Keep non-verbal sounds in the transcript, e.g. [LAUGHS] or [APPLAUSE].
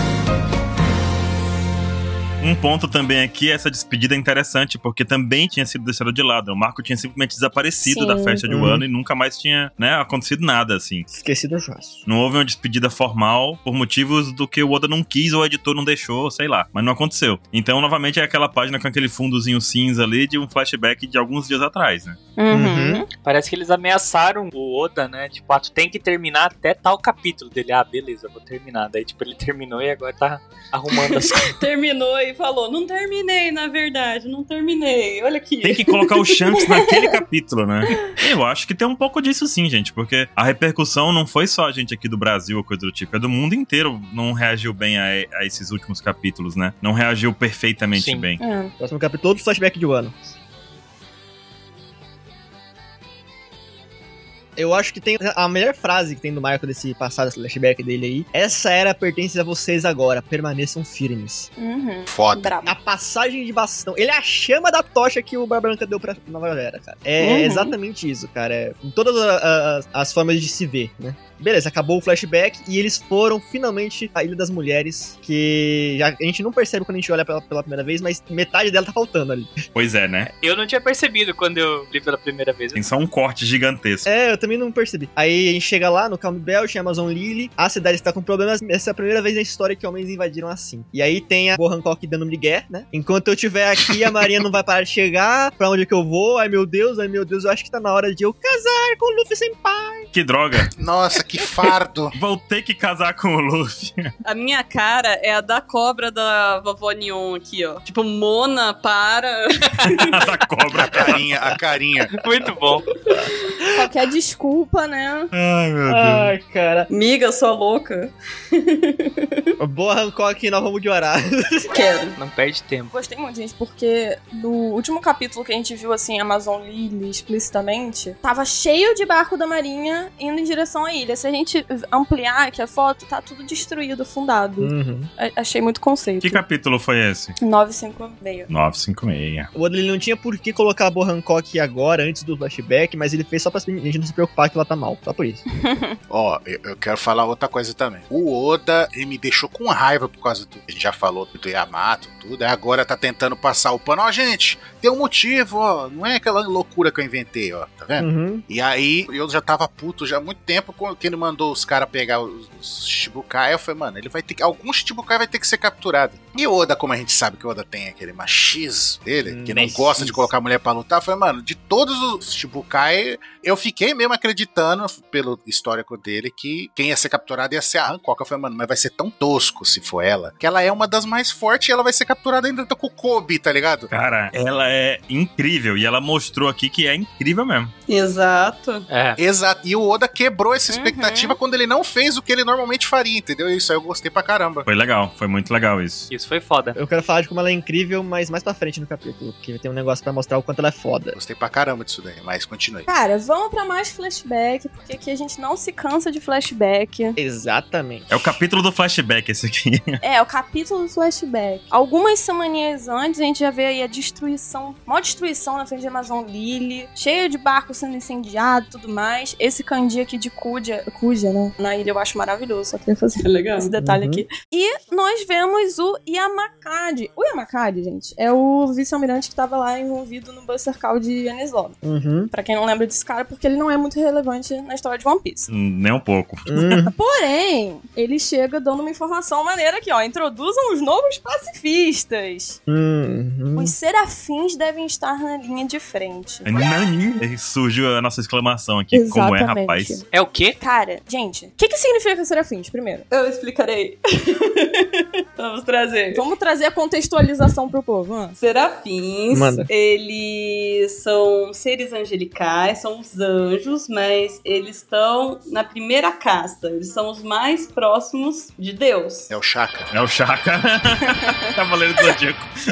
Um ponto também aqui, essa despedida é interessante, porque também tinha sido deixada de lado. O Marco tinha simplesmente desaparecido Sim. da festa de Uhum. Wano e nunca mais tinha né, acontecido nada, assim. Esqueci do churrasco. Não houve uma despedida formal por motivos do que o Oda não quis ou o editor não deixou, sei lá. Mas não aconteceu. Então, novamente, é aquela página com aquele fundozinho cinza ali de um flashback de alguns dias atrás, né? Uhum. Parece que eles ameaçaram o Oda, né? Tipo, ah, tu tem que terminar até tal capítulo dele. Ah, beleza, vou terminar. Daí, tipo, ele terminou e agora tá arrumando as coisas. Terminou e falou: Não terminei, na verdade, não terminei. Olha aqui. Tem que colocar o Shanks naquele capítulo, né? Eu acho que tem um pouco disso sim, gente, porque a repercussão não foi só a gente aqui do Brasil ou coisa do tipo, é do mundo inteiro não reagiu bem a, a esses últimos capítulos, né? Não reagiu perfeitamente Sim. bem. É, Próximo capítulo, todo flashback de Wano. Eu acho que tem a melhor frase que tem do Marco desse passado, esse flashback dele aí. Essa era pertence a vocês agora, permaneçam firmes. Uhum. Foda. Brabo. A passagem de bastão. Ele é a chama da tocha que o Barba Branca deu pra Nova Era, cara. É Uhum. exatamente isso, cara. É, em todas a- a- as formas de se ver, né? Beleza, acabou o flashback e eles foram finalmente à Ilha das Mulheres, que já- a gente não percebe quando a gente olha pela, pela primeira vez, mas metade dela tá faltando ali. Pois é, né? Eu não tinha percebido quando eu li pela primeira vez. [LAUGHS] Tem só um corte gigantesco. É, eu também não percebi. Aí a gente chega lá no Calm Belt, em Amazon Lily, a cidade está com problemas. Essa é a primeira vez na história que homens invadiram assim. E aí tem a Bo Hancock dando migué, né? Enquanto eu estiver aqui, a Marinha não vai parar de chegar. [LAUGHS] Pra onde que eu vou? Ai meu Deus, ai meu Deus, eu acho que tá na hora de eu casar com o Luffy sem pai. Que droga! Nossa, que fardo. Vou ter que casar com o Luffy. A minha cara é a da cobra da vovó Neon aqui, ó. Tipo, Mona, para. da A cobra. tá carinha, a carinha. Muito bom. Qualquer desculpa, né? Ai, meu Deus. Ai, cara. Miga, sua louca. Boa Hancock, nós vamos de orar. [LAUGHS] Quero. Não perde tempo. Gostei muito, gente, porque no último capítulo que a gente viu, assim, Amazon Lily explicitamente, tava cheio de barco da marinha indo em direção à ilha. Se a gente ampliar aqui a foto, tá tudo destruído, Hum. afundado. Uhum. A- Achei muito conceito. Que capítulo foi esse? 956. 956. O Oda ele não tinha por que colocar a Bo Hancock agora, antes do flashback, mas ele fez só pra gente não se preocupar que ela tá mal. Só por isso. Ó, eu, eu quero falar outra coisa também. O Oda, ele me deixou com raiva por causa do. A gente já falou do Yamato, tudo. Aí agora tá tentando passar o pano. Ó, gente, tem um motivo, ó. Não é aquela loucura que eu inventei, ó. Tá vendo? Uhum. E aí, eu já tava puto já há muito tempo quando ele mandou os caras pegar os, os Shibukai. Eu falei, mano, ele vai ter que. Alguns Shibukai vai ter que ser capturado. E o Oda, como a gente sabe que o Oda tem aquele machismo dele, Hum, que não machismo. gosta de colocar mulher pra lutar, eu falei, mano, de todos os Shibukai, eu fiquei mesmo acreditando, pelo histórico dele, que quem ia ser capturado ia ser a Hancock. Eu falei, mano, mas vai ser tão tosco se for ela, que ela é uma das mais fortes e ela vai ser capturada ainda com o Kobe, tá ligado? Cara, ela é incrível e ela mostrou aqui que é incrível mesmo. Exato. É. Exato. E o Oda quebrou essa Uhum. expectativa quando ele não fez o que ele normalmente faria, entendeu? Isso aí eu gostei pra caramba. Foi legal, foi muito legal isso. Isso foi foda. Eu quero falar de como ela é incrível, mas mais pra frente no capítulo, porque tem um negócio pra mostrar o quanto ela é foda. Gostei pra caramba disso daí, mas continue. Cara, vamos pra mais flashback, porque aqui a gente não se cansa de flashback. Exatamente. É o capítulo do flashback esse aqui. [LAUGHS] É, o capítulo do flashback. Algumas semaninhas antes, a gente já vê aí a destruição destruíram. Mó destruição na frente de Amazon Lily. Cheia de barco sendo incendiado e tudo mais. Esse Kandi aqui de Cuja, Cuja, né? Na ilha eu acho maravilhoso. Só [LAUGHS] queria fazer É legal. esse detalhe Uhum. aqui. E nós vemos o Yamakade. O Yamakade, gente, é o vice-almirante que tava lá envolvido no Buster Call de Anislow. Uhum. Pra quem não lembra desse cara, porque ele não é muito relevante na história de One Piece. Hum, Nem um pouco. Uhum. Porém, ele chega dando uma informação maneira aqui, ó. Introduzam os novos pacifistas. [LAUGHS] Uhum. Os serafins devem estar na linha de frente. Nani, surgiu a nossa exclamação aqui. Como é, rapaz? É o quê? Cara, gente, o que, que significa serafins, primeiro? Eu explicarei. [LAUGHS] Vamos trazer. Vamos trazer a contextualização pro povo. hã? Serafins, Manda. eles são seres angelicais, são os anjos, mas eles estão na primeira casta. Eles são os mais próximos de Deus. É o Chaka. É o Chaka. [LAUGHS] Cavaleiro do Zodíaco.